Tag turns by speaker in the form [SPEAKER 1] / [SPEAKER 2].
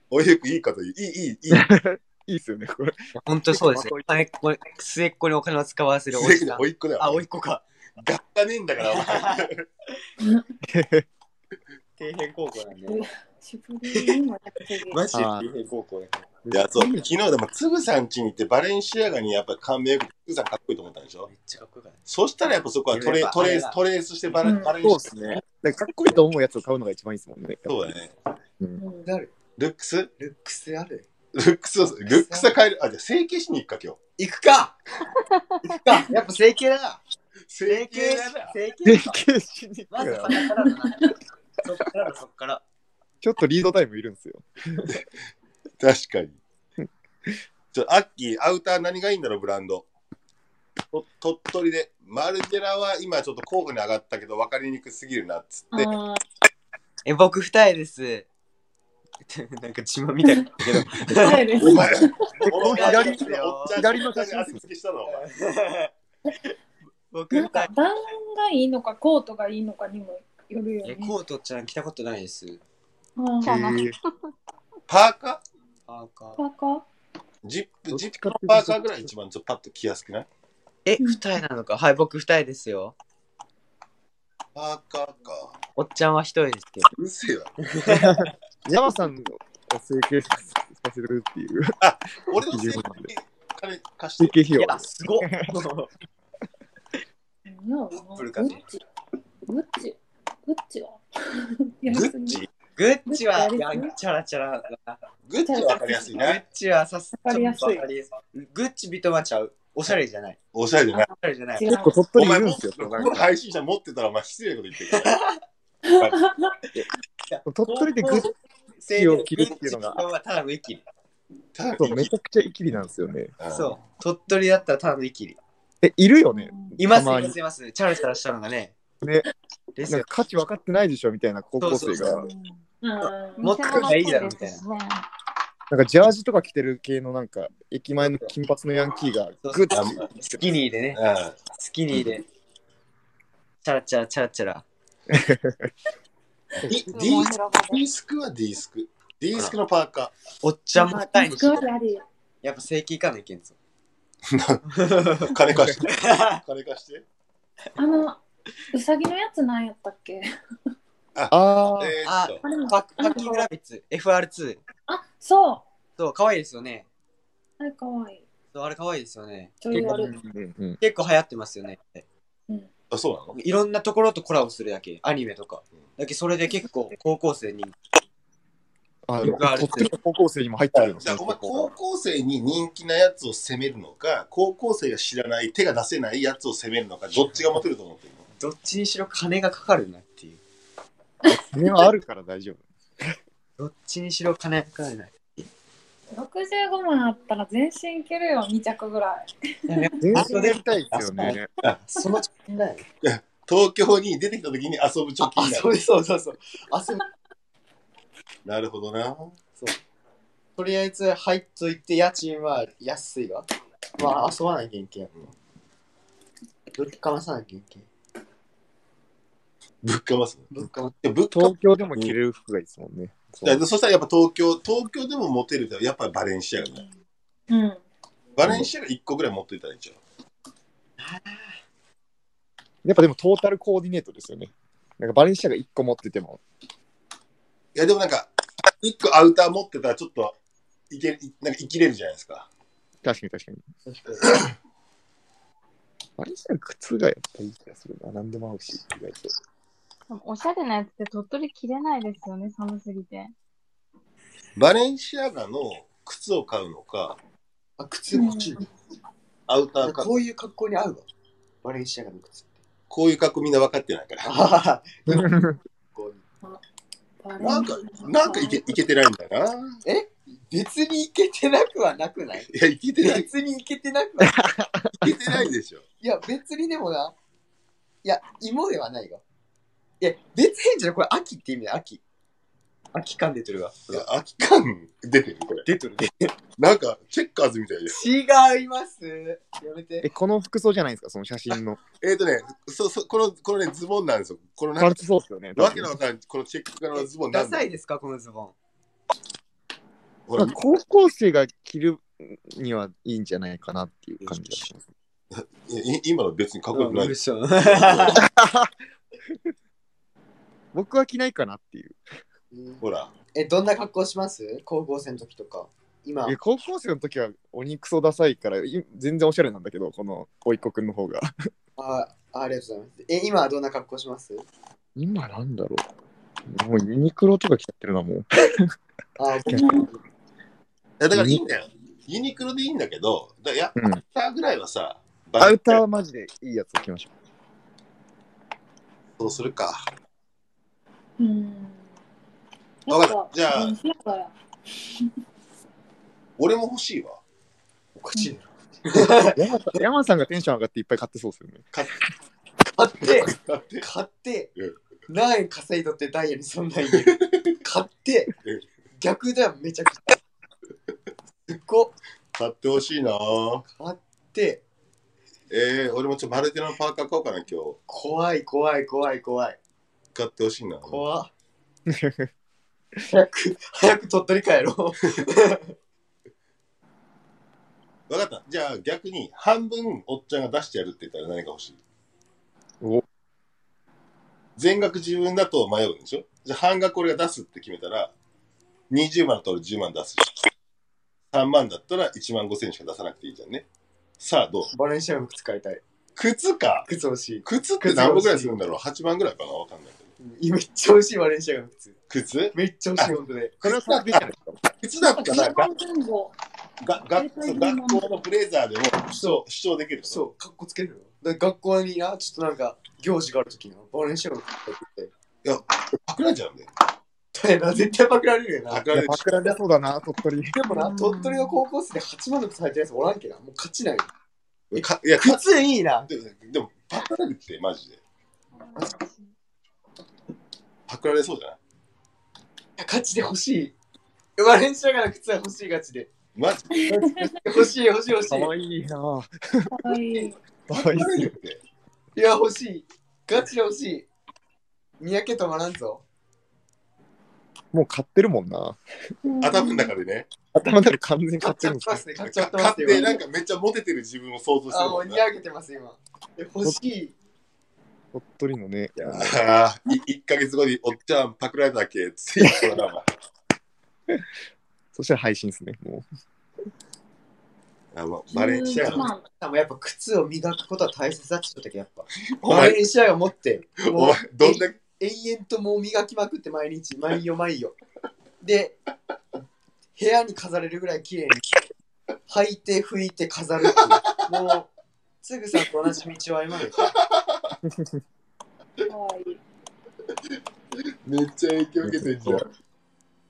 [SPEAKER 1] おゆくいいこと言ういいいいいい
[SPEAKER 2] いいっすよね、これ。
[SPEAKER 3] 本当そうですね。末っ子末っ子にお金を使わせるおじさん
[SPEAKER 1] お。いっ子だよ
[SPEAKER 3] あ、おいっ子か。
[SPEAKER 1] ガッタねえんだからお前
[SPEAKER 3] 底辺高校なんで。
[SPEAKER 4] シュプリームはやってる
[SPEAKER 3] マジで
[SPEAKER 2] あー
[SPEAKER 3] 底辺高校だから。
[SPEAKER 1] いやそう昨日でもつぐさん家に行ってバレンシアガにやっぱ感銘を受けてつぐさんかっこいいと思ったんでしょ
[SPEAKER 3] めっちゃかっこよかった。
[SPEAKER 1] そしたらやっぱそこはトレ
[SPEAKER 3] やっぱ
[SPEAKER 1] トレー
[SPEAKER 3] あれだ
[SPEAKER 1] ストレースしてバレ,、
[SPEAKER 4] うん
[SPEAKER 1] バレンシ
[SPEAKER 2] そ
[SPEAKER 1] ア
[SPEAKER 2] うですね。だからかっこいいと思うやつを買うのが一番いいですもんね。
[SPEAKER 1] ガそうだね
[SPEAKER 4] うん
[SPEAKER 3] なる。
[SPEAKER 1] ルックス
[SPEAKER 3] ルックスある。
[SPEAKER 1] ルックスをルックスは変えるあじゃあ整形しに行くか今
[SPEAKER 3] 行くか行くかやっぱ整形だな。
[SPEAKER 1] 日
[SPEAKER 3] 整形整形
[SPEAKER 2] 整
[SPEAKER 3] か。
[SPEAKER 2] 形しに行
[SPEAKER 3] ま
[SPEAKER 2] く
[SPEAKER 3] ず
[SPEAKER 2] から
[SPEAKER 3] そこからだな。そっからだそっから。
[SPEAKER 2] ちょっとリードタイムいるんですよ。
[SPEAKER 1] 確 かに。ちょアッキー、アウター何がいいんだろう、ブランド。と鳥取で。マルジェラは今ちょっと候補に上がったけど分かりにくすぎるなっつって。
[SPEAKER 4] あ
[SPEAKER 3] え、僕二重です。なんか血まみたいだけど。
[SPEAKER 4] ーそうです
[SPEAKER 1] お 前、
[SPEAKER 3] こ
[SPEAKER 1] お
[SPEAKER 3] う
[SPEAKER 1] 前
[SPEAKER 3] 左
[SPEAKER 1] おっちゃん
[SPEAKER 2] 左の写真
[SPEAKER 1] おっちゃんに厚着したのお前
[SPEAKER 3] 僕
[SPEAKER 4] なん
[SPEAKER 3] 二
[SPEAKER 4] か
[SPEAKER 3] 重。
[SPEAKER 4] ダウンがいいのかコートがいいのかにもよるよ
[SPEAKER 3] え、
[SPEAKER 4] ね。
[SPEAKER 3] コートちゃん着たことないです。
[SPEAKER 4] うん
[SPEAKER 5] じゃあな
[SPEAKER 2] へえ
[SPEAKER 1] パーカ
[SPEAKER 3] パーカー
[SPEAKER 4] パーカー
[SPEAKER 1] ージップ、ジップのパーカーぐらい一番ちょっとパッと着やすくない
[SPEAKER 3] え、二重なのか。はい、僕二重ですよ。
[SPEAKER 1] パーカーか。
[SPEAKER 3] おっちゃんは一重ですけど。
[SPEAKER 1] うるせえわ。
[SPEAKER 2] 山さんの整形させるっていう。
[SPEAKER 1] 俺のせいで金貸
[SPEAKER 2] 整
[SPEAKER 1] して。
[SPEAKER 2] 形
[SPEAKER 3] い
[SPEAKER 2] 費用。
[SPEAKER 3] や、すごっ。
[SPEAKER 4] なんだろうな
[SPEAKER 3] プルかね
[SPEAKER 4] グッチ。グッチ。グッチは
[SPEAKER 1] グッチ
[SPEAKER 3] グッチは、いや、チャラチャラだな。
[SPEAKER 1] グッチは分かりやすい
[SPEAKER 3] グ
[SPEAKER 1] な
[SPEAKER 3] ッ。チはさす
[SPEAKER 4] わかりやすい
[SPEAKER 3] ちょっとわかりやすいグッチビトマちゃう。おしゃれじゃない。
[SPEAKER 1] おしゃれじゃない。
[SPEAKER 3] おしゃれじゃない。
[SPEAKER 4] 違
[SPEAKER 2] 結構鳥
[SPEAKER 1] お
[SPEAKER 2] 取い
[SPEAKER 1] 前
[SPEAKER 2] るん
[SPEAKER 1] も
[SPEAKER 2] で
[SPEAKER 1] っ
[SPEAKER 2] すよ。
[SPEAKER 1] と、
[SPEAKER 2] なん
[SPEAKER 1] この
[SPEAKER 2] か
[SPEAKER 1] 配信者持ってたらお前失礼なこと言ってるから。
[SPEAKER 2] 鳥取でグッズチを着るっていうのが
[SPEAKER 3] グッチビトマはただのイキリ。
[SPEAKER 1] ただ
[SPEAKER 2] そうめちゃくちゃイキリなんですよね。
[SPEAKER 1] うん
[SPEAKER 3] そう。鳥取だったらただのイキリ。
[SPEAKER 2] え、いるよね。
[SPEAKER 3] います、い
[SPEAKER 2] たまに
[SPEAKER 3] ます、います。チャラチャラしたのがね。
[SPEAKER 2] ね。
[SPEAKER 3] です
[SPEAKER 2] なん
[SPEAKER 3] よ
[SPEAKER 2] か。価値分かってないでしょみたいな高校生
[SPEAKER 3] そうそう
[SPEAKER 2] が。
[SPEAKER 3] もっと
[SPEAKER 5] 偽物っぽ
[SPEAKER 3] いいだろみたいな
[SPEAKER 5] ですね
[SPEAKER 2] なんかジャージとか着てる系のなんか、駅前の金髪のヤンキーがグッ
[SPEAKER 1] そう
[SPEAKER 2] と
[SPEAKER 3] スキニーでね。
[SPEAKER 1] うん
[SPEAKER 3] スキニーで。チャラチャラチャラチャラ。
[SPEAKER 1] D
[SPEAKER 5] 偽物
[SPEAKER 1] D
[SPEAKER 5] のロゴで
[SPEAKER 1] D スクは D スク。D スクのパーカ
[SPEAKER 3] おっちゃんも二重にし
[SPEAKER 4] グ
[SPEAKER 3] て
[SPEAKER 4] ッチあり。
[SPEAKER 3] やっぱ正規いかないけんぞ。
[SPEAKER 1] ー。金貸して。 金貸して。
[SPEAKER 4] あの、うさぎのやつなんやったっけ
[SPEAKER 2] あー、
[SPEAKER 1] えー
[SPEAKER 3] あ
[SPEAKER 1] っと、
[SPEAKER 4] あれも
[SPEAKER 3] パッパッキングラビッツ、FR2。
[SPEAKER 4] あ、そ
[SPEAKER 3] そう、可愛いですよね。
[SPEAKER 4] う。あれかわいい。
[SPEAKER 3] そうあれ可愛いですよね。
[SPEAKER 4] ちょい悪い。
[SPEAKER 2] うんうん、
[SPEAKER 3] 結構流行ってますよね。
[SPEAKER 1] あ、そうなの
[SPEAKER 3] いろんなところとコラボするだけ、アニメとか。だけそれで結構高校生に。
[SPEAKER 2] あでも鳥取の高校生にも入ってるの
[SPEAKER 1] じゃあ、お前、高校生に人気なやつを攻めるのか、高校生が知らない、手が出せないやつを攻めるのか、どっちがモテると思ってるの
[SPEAKER 3] どっちにしろ金がかかるなっていう。
[SPEAKER 2] 目はあるから大丈夫。
[SPEAKER 3] どっちにしろ金かかるな。い
[SPEAKER 4] 65万あったら全身いけるよ、2着ぐらい。
[SPEAKER 3] ややっ
[SPEAKER 2] 全身でやりたいですよね。
[SPEAKER 3] ぱその貯金だよね。
[SPEAKER 1] 東京に出てきた時に遊ぶ貯
[SPEAKER 3] あ、
[SPEAKER 1] 金だ
[SPEAKER 3] そうそうそうそう。あ、そう。
[SPEAKER 1] なるほどな。
[SPEAKER 3] とりあえず入っといて、家賃は安いわ。まあ、遊ばなきゃいけんやもん。ぶっかまさなきゃいけん。
[SPEAKER 1] ぶっかます
[SPEAKER 3] ぶっかま。
[SPEAKER 1] の。ぶっか
[SPEAKER 2] 東京でも着れる服がいいですもんね。
[SPEAKER 1] だからそしたらやっぱ東京、東京でもモテるってやっぱりバレンシアガだ。
[SPEAKER 4] うん。
[SPEAKER 1] バレンシアガ1個ぐらい持っといたらいいんちゃう
[SPEAKER 2] やっぱでもトータルコーディネートですよね。なんかバレンシアが1個持ってても。
[SPEAKER 1] いや、でもなんか、一個アウター持ってたら、ちょっと、いけ、なんか生きれるじゃないですか。
[SPEAKER 2] 確かに確かに。バレンシアが靴がやっぱいい気がするな。何でも合うし、意外と。
[SPEAKER 5] おしゃれなやつって鳥取着れないですよね、寒すぎて。
[SPEAKER 1] バレンシアガの靴を買うのか、
[SPEAKER 3] あ、靴も欲しい。
[SPEAKER 1] アウターか、
[SPEAKER 3] こういう格好に合うわ。バレンシアガの靴って。
[SPEAKER 1] こういう格好みんな分かってないから。
[SPEAKER 3] あ あ。
[SPEAKER 4] バレン
[SPEAKER 1] なんか、なんかいけいけてないんだな。
[SPEAKER 3] 別にいけてなくはなくない
[SPEAKER 1] いや、いけてない、
[SPEAKER 3] 別にいけてなくはない。
[SPEAKER 1] いけてないでしょ。
[SPEAKER 3] いや、別にでもな。いや、芋ではないよ。いや、別にじゃないこれ、秋って意味だ、秋。秋感出てるわ。
[SPEAKER 1] いや空き缶出てるこれ
[SPEAKER 3] 出てるね。
[SPEAKER 1] なんかチェッカーズみたいです
[SPEAKER 3] 違います。やめて。
[SPEAKER 2] え、この服装じゃないですか、その写真 の。
[SPEAKER 1] えっ、ー、とねそうそうこのこのねズボンなんですよこのなん
[SPEAKER 2] パ
[SPEAKER 1] か
[SPEAKER 2] ルツそうですよね。
[SPEAKER 1] わけのわからんこのチェック柄のズボンな
[SPEAKER 3] ダ
[SPEAKER 1] んだ
[SPEAKER 3] サいですか、このズボン。
[SPEAKER 1] ほ
[SPEAKER 2] な
[SPEAKER 1] ら
[SPEAKER 2] んか高校生が着るにはいいんじゃないかなっていう感じがします。
[SPEAKER 1] いやい今の別にかっこよくな
[SPEAKER 3] う
[SPEAKER 1] い
[SPEAKER 3] んうるさい
[SPEAKER 2] 僕は着ないかなっていう。
[SPEAKER 3] うん
[SPEAKER 1] ほら
[SPEAKER 3] え、どんな格好します高校生の時とか。今
[SPEAKER 2] いや、高校生の時は鬼クソダサいから、い全然おしゃれなんだけど、このおいっ子くんの方が。
[SPEAKER 3] あ、ありがとうございます。え、今はどんな格好します
[SPEAKER 2] 今なんだろう。もうユニクロとか着ちゃってるな、もう。
[SPEAKER 3] あ、
[SPEAKER 1] いやだからいいんだよユニクロでいいんだけどだやっ
[SPEAKER 2] うん
[SPEAKER 1] たぐらいはさ
[SPEAKER 2] アウター
[SPEAKER 1] ー
[SPEAKER 2] はマジでいいやつを着ましょ
[SPEAKER 1] そうするか
[SPEAKER 4] うん。
[SPEAKER 1] わかったじゃあ
[SPEAKER 4] うんそうだ
[SPEAKER 1] 俺も欲しいわ
[SPEAKER 3] おかしいな。
[SPEAKER 2] う。山さん山さんがテンション上がっていっぱい買ってそうですよね。
[SPEAKER 3] 買って、
[SPEAKER 1] だって
[SPEAKER 3] 買って
[SPEAKER 1] うん、
[SPEAKER 3] 何円稼いとってダイヤにそんな に入れる。買って
[SPEAKER 1] うん、
[SPEAKER 3] 逆だよ、めちゃくちゃ。すっご
[SPEAKER 1] 買ってほしいなぁ
[SPEAKER 3] 買って、
[SPEAKER 1] えー、俺もちょっとマルテのパーカー買おうかな今日
[SPEAKER 3] 怖い、怖い、怖い、怖い。
[SPEAKER 1] 買ってほしいなぁ
[SPEAKER 3] 怖っ早く、早く鳥取帰ろう。
[SPEAKER 1] 分かったじゃあ逆に半分おっちゃんが出してやるって言ったら何が欲しい
[SPEAKER 2] お
[SPEAKER 1] 全額自分だと迷うんでしょじゃあ半額俺が出すって決めたら20万だったら俺10万出すし3万だったら1万5千しか出さなくていいじゃんねさあどう
[SPEAKER 3] バレンシアの靴買いたい。
[SPEAKER 1] 靴か
[SPEAKER 3] 靴欲しい。
[SPEAKER 1] 靴って何本ぐらいするんだろう ?8 万ぐらいかなわかんないけど。
[SPEAKER 3] うんめっちゃ美味しいバレンシアの靴。
[SPEAKER 1] 靴
[SPEAKER 3] めっちゃ美味しい、ほんとで。
[SPEAKER 2] これはサービスじゃないですか。
[SPEAKER 1] 靴だったら
[SPEAKER 4] 10
[SPEAKER 1] が
[SPEAKER 4] 万前後
[SPEAKER 1] ががそう学校のブレザーでも主張主張できる。
[SPEAKER 3] そう、かっこつけるよ。だから学校にな、ちょっとなんか、行事があるときにな、バレンシアの靴買ってって。
[SPEAKER 1] パクられちゃうんだよ。
[SPEAKER 3] だよな、絶対パクられるよ
[SPEAKER 1] パ
[SPEAKER 3] な。
[SPEAKER 1] クられ
[SPEAKER 2] いや
[SPEAKER 1] る
[SPEAKER 2] パクられそうだな、鳥取。
[SPEAKER 3] でもな、鳥取の高校生で8万の靴履いてるやつおらんけな、もう勝ちない。
[SPEAKER 1] しかいや、か
[SPEAKER 3] 靴いいな。
[SPEAKER 1] でもでもパクられるってマジで。パクられそうじゃない
[SPEAKER 3] 勝ちで欲しい。バレンシアの靴は欲しい、ガチで。
[SPEAKER 1] マジで
[SPEAKER 3] 欲しい、欲しい、欲し
[SPEAKER 2] か
[SPEAKER 3] い。
[SPEAKER 2] わいいなぁ。
[SPEAKER 4] 可愛い
[SPEAKER 2] かわ
[SPEAKER 1] パ
[SPEAKER 2] い
[SPEAKER 1] クられ
[SPEAKER 2] い
[SPEAKER 1] るって。
[SPEAKER 3] いや、欲しい。ガチで欲しい。見分け止まらんぞ。
[SPEAKER 2] もう買ってるもんな。
[SPEAKER 1] 頭の中でね。
[SPEAKER 2] 頭の中完全に
[SPEAKER 3] 買
[SPEAKER 2] 買
[SPEAKER 3] っ
[SPEAKER 2] っ
[SPEAKER 3] ち
[SPEAKER 2] て
[SPEAKER 3] ゃ
[SPEAKER 2] る
[SPEAKER 3] っ
[SPEAKER 2] ん
[SPEAKER 3] てま
[SPEAKER 2] ですよ
[SPEAKER 3] すね。買
[SPEAKER 1] 買
[SPEAKER 3] っちゃってま
[SPEAKER 1] っ
[SPEAKER 3] す
[SPEAKER 1] て
[SPEAKER 3] よ。
[SPEAKER 1] なんかめっちゃモテてる自分を想像して
[SPEAKER 3] あ、
[SPEAKER 1] る
[SPEAKER 3] も
[SPEAKER 1] も
[SPEAKER 3] うん見
[SPEAKER 1] な。
[SPEAKER 3] 上げてます、今。え欲しい。
[SPEAKER 2] 鳥取のね。
[SPEAKER 1] ああ、1ヶ月後におっちゃんパクられたっけついてそうだわ。
[SPEAKER 2] そしたら配信ですね。も
[SPEAKER 1] あまあバレンシア
[SPEAKER 6] 11
[SPEAKER 1] の
[SPEAKER 6] 万
[SPEAKER 3] でもやっぱ靴を磨くことは大切だって言ったけやっぱ。
[SPEAKER 1] お
[SPEAKER 3] バ
[SPEAKER 1] 前
[SPEAKER 3] レンシアが持って、
[SPEAKER 1] お
[SPEAKER 3] もう
[SPEAKER 1] 前、どんだけ、
[SPEAKER 3] 永遠ともう磨きまくって毎日、毎夜毎夜。で、部屋に飾れるぐらい綺麗に、履いて、拭いて、飾るっていう。もう、すぐさんと同じ道を歩まない。
[SPEAKER 4] 可愛い
[SPEAKER 1] めっちゃ影響受けてんじゃん。